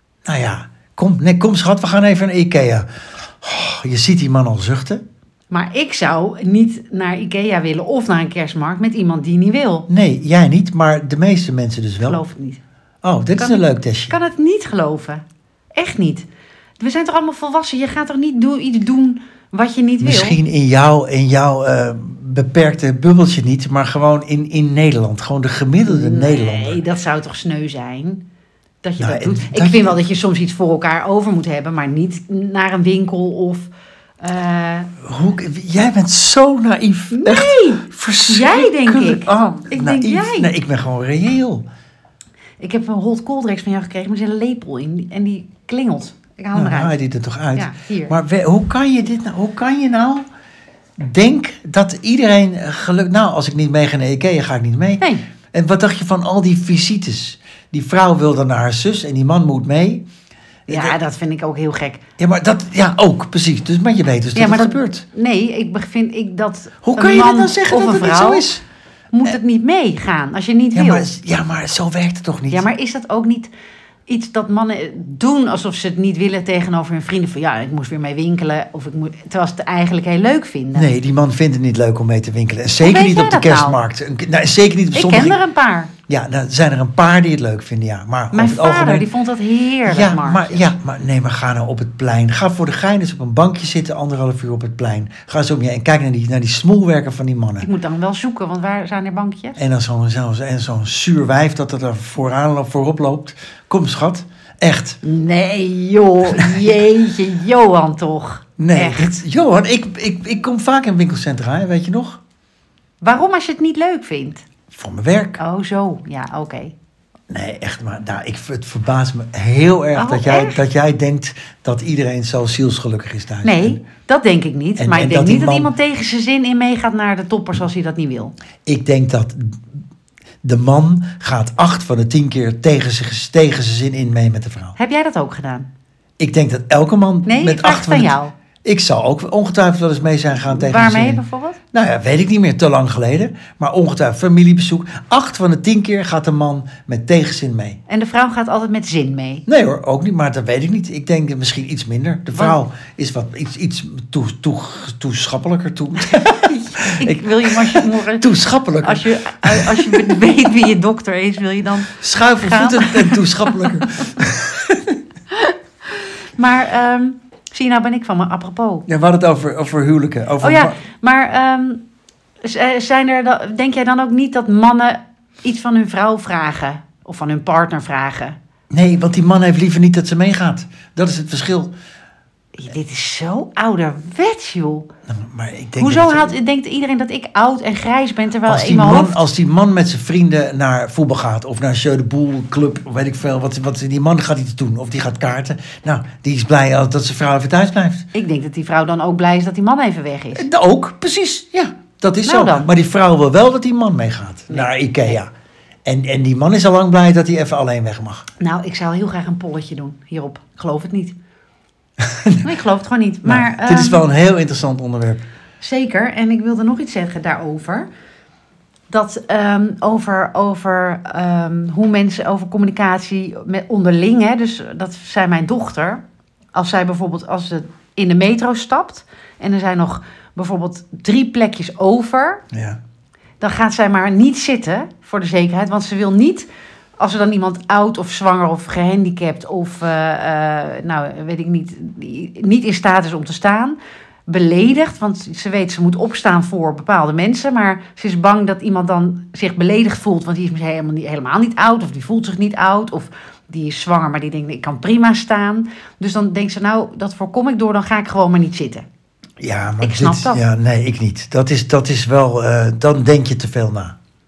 Nou ja, kom, nee, kom schat, we gaan even naar Ikea. Oh, je ziet die man al zuchten. Maar ik zou niet naar Ikea willen of naar een kerstmarkt met iemand die niet wil. Nee, jij niet, maar de meeste mensen dus wel. Geloof ik niet. Oh, dit Kan- is een leuk testje. Ik kan het niet geloven. Echt niet. We zijn toch allemaal volwassen? Je gaat toch niet doen, iets doen wat je niet wil? Misschien in jouw, in jouw eh, beperkte bubbeltje niet, maar gewoon in, in Nederland. Gewoon de gemiddelde Nederlander. Nee, dat zou toch sneu zijn? Dat je Nou, dat en doet. dat ik je- vind wel dat je soms iets voor elkaar over moet hebben, maar niet naar een winkel of... eh, Hoe, jij bent zo naïef. Echt. nee! Verschrikkelijk. Jij, denk ik. Ah, Ik naïef. denk jij. Nee, ik ben gewoon reëel. Nou, Ik heb een hot coldrex van jou gekregen, maar er zit een lepel in en die klingelt. Ik haal hem nou, haal eruit. je dit er toch uit. Ja, hier. Maar we- hoe kan je dit nou? Hoe kan je nou? Denk dat iedereen eh, geluk. Nou, als ik niet mee ga naar Ikea, ga ik niet mee. Nee. En wat dacht je van al die visites? Die vrouw wil dan naar haar zus en die man moet mee. Ja, dat vind ik ook heel gek. Ja, maar dat, ja, ook, precies. Dus, maar je weet dus dat ja, maar het gebeurt. Nee, ik be- vind ik dat. Hoe een kan je man dit dan zeggen of dat een het niet vrouw zo is? Eh. Moet het niet meegaan als je niet Ja wil. maar, ja, maar zo werkt het toch niet? Ja, maar is dat ook niet iets dat mannen doen alsof ze het niet willen tegenover hun vrienden? Van ja, ik moest weer mee winkelen. Of ik moet, terwijl ze het eigenlijk heel leuk vinden. Nee, die man vindt het niet leuk om mee te winkelen. En zeker Nou. weet niet jij op de dat nou? kerstmarkt. Een- nou, zeker niet op ik zondag. ken er een paar. Ja, nou, zijn er een paar die het leuk vinden, ja. Maar Mijn over het vader, algemeen... die vond dat heerlijk, ja, Mark. maar, ja, maar nee, maar ga nou op het plein. Ga voor de gein eens op een bankje zitten, anderhalf uur op het plein. Ga eens om je en kijk naar die, naar die smoelwerken van die mannen. Ik moet dan wel zoeken, want waar zijn er bankjes? En dan zo'n zo, en zo'n zuur wijf dat er daar vooraan lo- voorop loopt. Kom, schat. Echt. Nee, joh. Jeetje, Johan toch. Nee, Echt. dit- Johan, ik, ik, ik kom vaak in winkelcentra, hè, weet je nog? Waarom als je het niet leuk vindt? Voor mijn werk. Oh, zo. Ja, oké. Nee, echt, maar nou, ik, het verbaast me heel erg Oh, dat, jij, echt? dat jij denkt dat iedereen zo zielsgelukkig is thuis. Nee, dat denk ik niet. en- maar en ik denk niet dat die dat man- iemand tegen zijn zin in meegaat naar de toppers als hij dat niet wil. Ik denk dat de man gaat acht van de tien keer tegen zijn, tegen zijn zin in mee met de vrouw. Heb jij dat ook gedaan? Ik denk dat elke man Nee, met ik vraag het acht van aan de- jou. Ik zou ook ongetwijfeld wel eens mee zijn gaan tegen zijn Waarmee zin in. bijvoorbeeld? Nou ja, weet ik niet meer, te lang geleden. Maar ongetwijfeld familiebezoek. Acht van de tien keer gaat de man met tegenzin mee. En de vrouw gaat altijd met zin mee. Nee hoor, ook niet, maar dat weet ik niet. Ik denk eh, misschien iets minder. De vrouw is wat iets, iets toe, toe, toeschappelijker. Toe, Ik, wil je maar als je morgen... toeschappelijker. Als je, als je weet wie je dokter is, wil je dan... Schuiven Gaan. voeten en toeschappelijker. Maar ehm, zie je, nou ben ik van me apropos. Ja, we hadden het over, over huwelijken. Over Oh ja, ma- maar ehm, z- eh, zijn er dan, denk jij dan ook niet dat mannen iets van hun vrouw vragen? Of van hun partner vragen? Nee, want die man heeft liever niet dat ze meegaat. Dat is het verschil. Dit is zo ouderwets, joh. Nou, Maar ik denk dat Hoezo het- haalt, denkt iedereen dat ik oud en grijs ben, terwijl als in die, mijn man, hoofd... als die man met zijn vrienden naar voetbal gaat, of naar Jeu de Boel Club, weet ik veel, wat, wat, die man gaat iets doen, of die gaat kaarten. Nou, die is blij als- dat zijn vrouw even thuis blijft. Ik denk dat die vrouw dan ook blij is dat die man even weg is. Eh, Ook, precies, ja, dat is Nou zo. dan. Maar die vrouw wil wel dat die man meegaat naar Ikea. En, en die man is al lang blij dat hij even alleen weg mag. Nou, ik zou heel graag een polletje doen hierop. Ik geloof het niet. nee, ik geloof het gewoon niet. Nou, Maar, dit is ehm, wel een heel interessant onderwerp. Zeker, en ik wilde nog iets zeggen daarover. Dat ehm, over, over ehm, hoe mensen over communicatie met onderling, hè, dus dat zei mijn dochter. Als zij bijvoorbeeld als ze in de metro stapt en er zijn nog bijvoorbeeld drie plekjes over, Ja. dan gaat zij maar niet zitten voor de zekerheid. Want ze wil niet, als er dan iemand oud of zwanger of gehandicapt of, eh, eh, nou weet ik niet, die niet in staat is om te staan, beledigd. Want ze weet ze moet opstaan voor bepaalde mensen. Maar ze is bang dat iemand dan zich beledigd voelt. Want die is misschien helemaal niet, helemaal niet oud of die voelt zich niet oud. Of die is zwanger, maar die denkt ik kan prima staan. Dus dan denkt ze nou, dat voorkom ik door, dan ga ik gewoon maar niet zitten. Ja, maar Ik dit- snap dat. Ja, nee, ik niet. Dat is, dat is wel, eh, dan denk je te veel na.